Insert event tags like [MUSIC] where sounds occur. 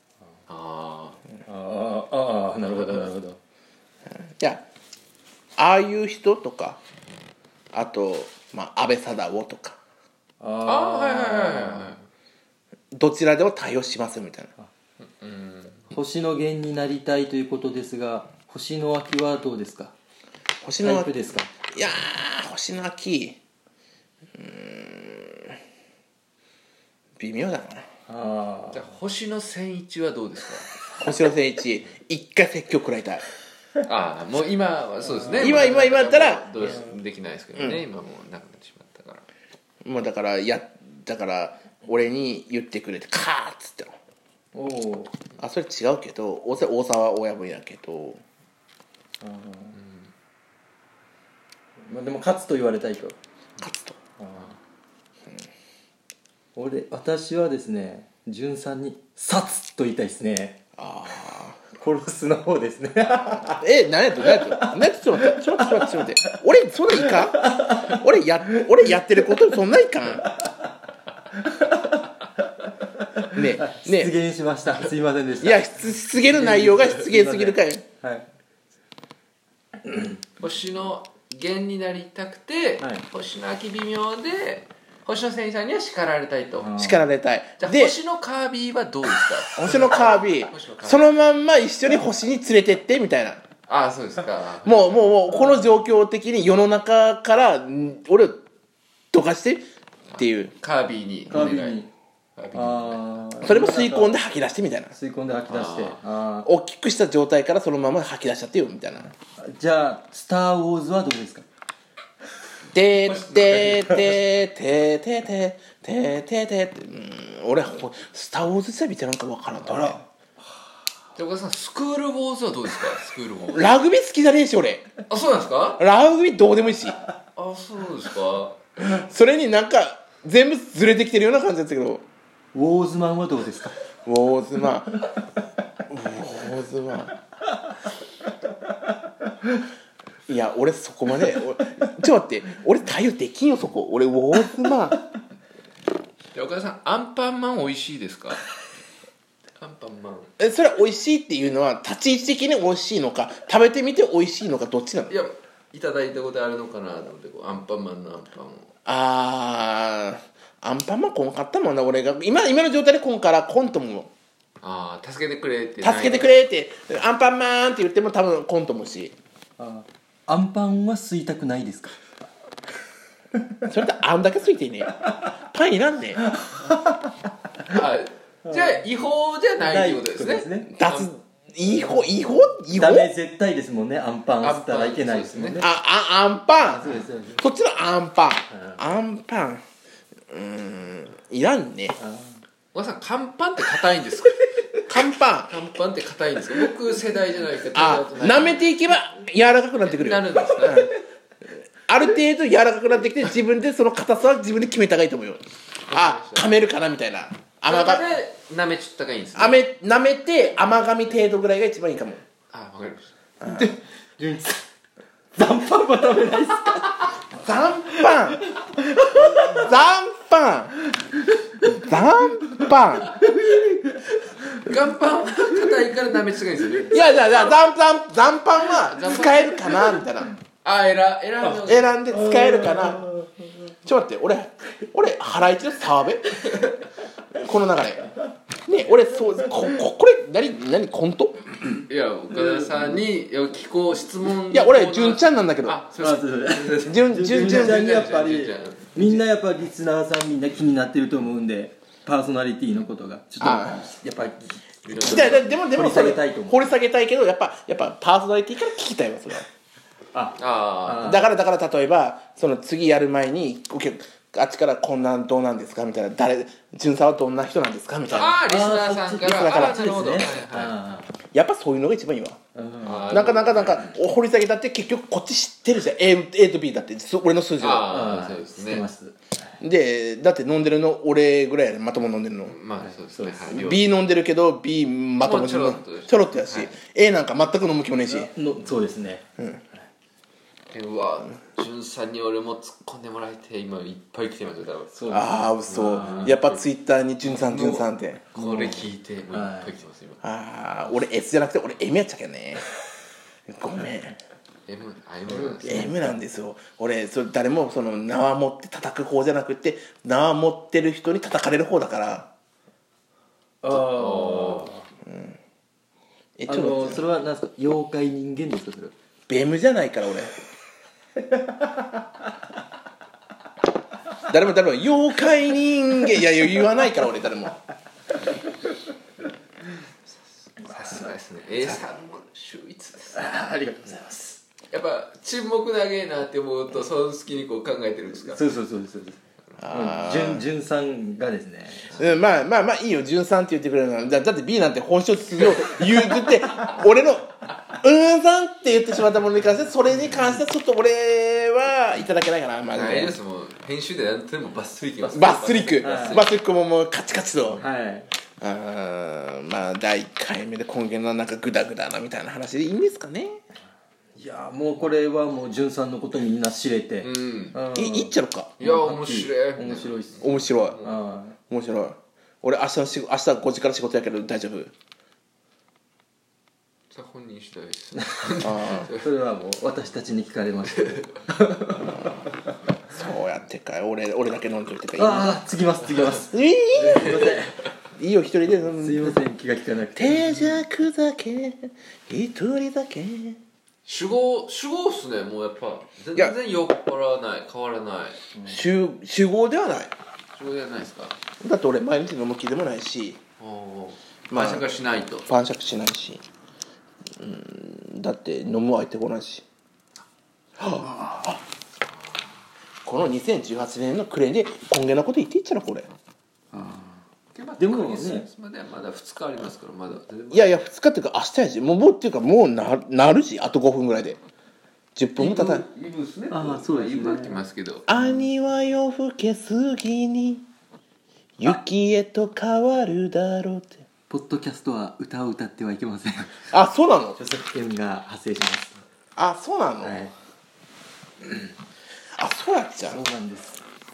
あーあーなるほどなるほどじゃあああいう人とかあと、まあ、安倍貞夫とかああーはいはいはいはいはどちらでも対応しますみたいな星野源になりたいということですが星野秋はどうですか星タのイプですかいやー星の秋うーん微妙だなあいじゃあ星野千一はどうです星野千一一回説教食らいたいか [LAUGHS] ああもう今はそうですね今もう今今やったらどうしできないですけどね、今もうなくなってしまったからもうだからやだから俺に言ってくれてカーッつってのおおあそれ違うけど大沢大沢は親分やけどまあでも勝つと言われたいと勝つと俺私はですね潤さんに「殺」と言いたいですねあ殺すの方ですねあえ何やって何やって何やってちょっと待ってちょっと待ってちょっと待ってちょっと待って俺そんないかん俺や俺やってることそんないかんねえね失言しましたすいませんでしえたいや失失言の内容が失言すぎるかいはい星野源になりたくて、はい星野秋微妙で星野千一さんには叱られたいと、うん叱られたいじゃあで星野カービィはどうですか星のカービ星のカービィィそのまんま一緒に星に連れてってみたいなああそうですかもう、もう、もう、この状況的に世の中から、ん俺をどかしてっていう。カービィにカおービ願ィいにカービィにああそれも吸い込んでで吐き出してみたいな。吸い込んで吐き出してああ大きくした状態からそのまま吐き出しちゃってよ、みたいな。ーじゃあ「スター・ウォーズ」はどうですかてーてーてーてーてーてーてーてーてーてーうーん俺、ほスター・ウォーズ自体見てなんかわからんと。俺じゃあ岡田さんスクールウォーズはどうですかスクールウォーズラグビー好きじゃねえし、俺。あそうなんですかラグビーどうでもいいし。あそうですかそれになんか、全部ずれてきてるような感じだったけど。ウォーズマンはどうですかウォーズマンウォーズマンいや俺そこまでおちょっと待って俺対応できんよそこ俺ウォーズマンじゃあ岡田さんアンパンマン美味しいですかアンパンマンえそれは美味しいっていうのは立ち位置的に美味しいのか食べてみて美味しいのかどっちなのいやいただいたことあるのかなと思ってこうアンパンマンのアンパンをあーアンパンマンこんかったもんな俺が今今の状態でこんからこんともああ助けてくれって助けてくれってアンパンマンって言っても多分こんともしあーアンパンは吸いたくないですかそれってあんだけついていねえパンいらんねえあじゃあ違法じゃないってことですねないってことですね脱違法違法違法ダメ絶対ですもんねアンパンは吸ったらいけないですもんねああアンパンそうですそうですそっちのアンパン、アンパンうーんいらんね岡田さん乾パンって硬いんですか乾パン乾パンって硬いんですか僕世代じゃないけどあ舐めていけば柔らかくなってくるよなるんですかある程度柔らかくなってきて自分でその硬さは自分で決めた方がいいと思うよあ噛めるかなみたいな甘甘ががで舐めちったがいいんですねあめ舐めて甘噛み程度ぐらいが一番いいかもあわかりました純一さん残飯は食べないですか残飯残飯残飯岩盤は硬いからダメージ高いんですよねいやいやいや残残残飯は使えるかなみたいなあ選選ぶの選んで使えるかなちょっと待って俺俺腹一の澤部この流れね俺そうこここれ何何コントいや岡田さんにいや聞こう質問いや俺純ちゃんなんだけどあすいままあせんそうそう純純純ちちゃんゃんにやっぱ純りちゃんみんなやっぱリスナーさんみんな気になってると思うんでパーソナリティのことがちょっとあやっぱりいやいやでもで掘もり下げたいと思う掘り下げたいけどやっぱやっぱパーソナリティから聞きたいわそれはあああだからだから例えばその次やる前にお客あっちからこんなんどうなんですかみたいな誰潤さんはどんな人なんですかみたいなああリスナーさんからリスナーからああなるほそど、うはいではすねいあやっぱそういうのが一番いいわあーなかなかなんか掘り下げたって結局こっち知ってるじゃん A, A と B だってそ俺の数字はああああそうです知ってねますでだって飲んでるの俺ぐらいやねまともに飲んでるのまあそうですねはい B 飲んでるけど B まともに飲んでもうちょろっとちょろっとやし、はい A なんか全く飲む気もねえしのそうですねうわ潤さんに俺も突っ込んでもらいて今いっぱい来てますよ多分そうですああ嘘やっぱツイッターに潤さん潤さんってこれ聞いてもういっぱい来てます今ああ俺 S じゃなくて俺 M やっちゃけんねごめん M あ M なんですね M なんですよ俺それ誰もその縄持って叩く方じゃなくて縄持ってる人に叩かれる方だからああえちあょっとの待ってそれは何ですか妖怪人間ですかそれベムじゃないから俺誰も誰も妖怪人間いやいや言わないから俺誰もさすがですね A さんも秀逸ですあありがとうございますやっぱ沈黙長えなって思うとその隙にこう考えてるんですかそうそうそうですそうですじゅんじゅんさんがですねうん、まあまあまあいいよ「純さん」って言ってくれるのはだだって B なんて本性通を言うって [LAUGHS] 俺の「うーんさん」って言ってしまったものに関してそれに関してはちょっと俺はいただけないかなマジ大丈夫でですもう編集で何とでもバッスリいきますバッスリックはいバッスリックももうカチカチとはいあーまあ第1回目で根源のなんかグダグダなみたいな話でいいんですかねいやもうこれはもうじゅんさんのことみんな知れてうんうんいいっちゃろうかいや面白い面白いっす面白いあ面白い俺明日の仕事明日5時から仕事やけど大丈夫さあ本人次第ですねああそれはもう私たちに聞かれましたあそうやってかい俺俺だけ飲んどいてかいいああ、つきます、つきます。ええすいません。いいよ一人で飲んすでいません、気が利かなくて。手弱だけ一人だけ主語主語っすねもうやっぱ全や然酔っ払わない変わらない集集合ではない主語じゃないですかだって俺毎日飲む気でもないしおーまあ晩酌はしないと晩酌しないしうんだって飲む相手来ないしはあこの2018年の暮れで今月のこと言っていっちゃろこれでもねクリスマスまでまだ2日ありますからまだ全いやいや2日っていうか明日やしもうもうっていうかもうななるしあと5分ぐらいで10分も経たないイブですねあーそうですねイブは来ますけど兄は夜更けすぎに雪へと変わるだろうってポッドキャストは歌を歌ってはいけません。あそうなの著作権が発生します。あそうなの、はい。あそうやっちゃそううなんです。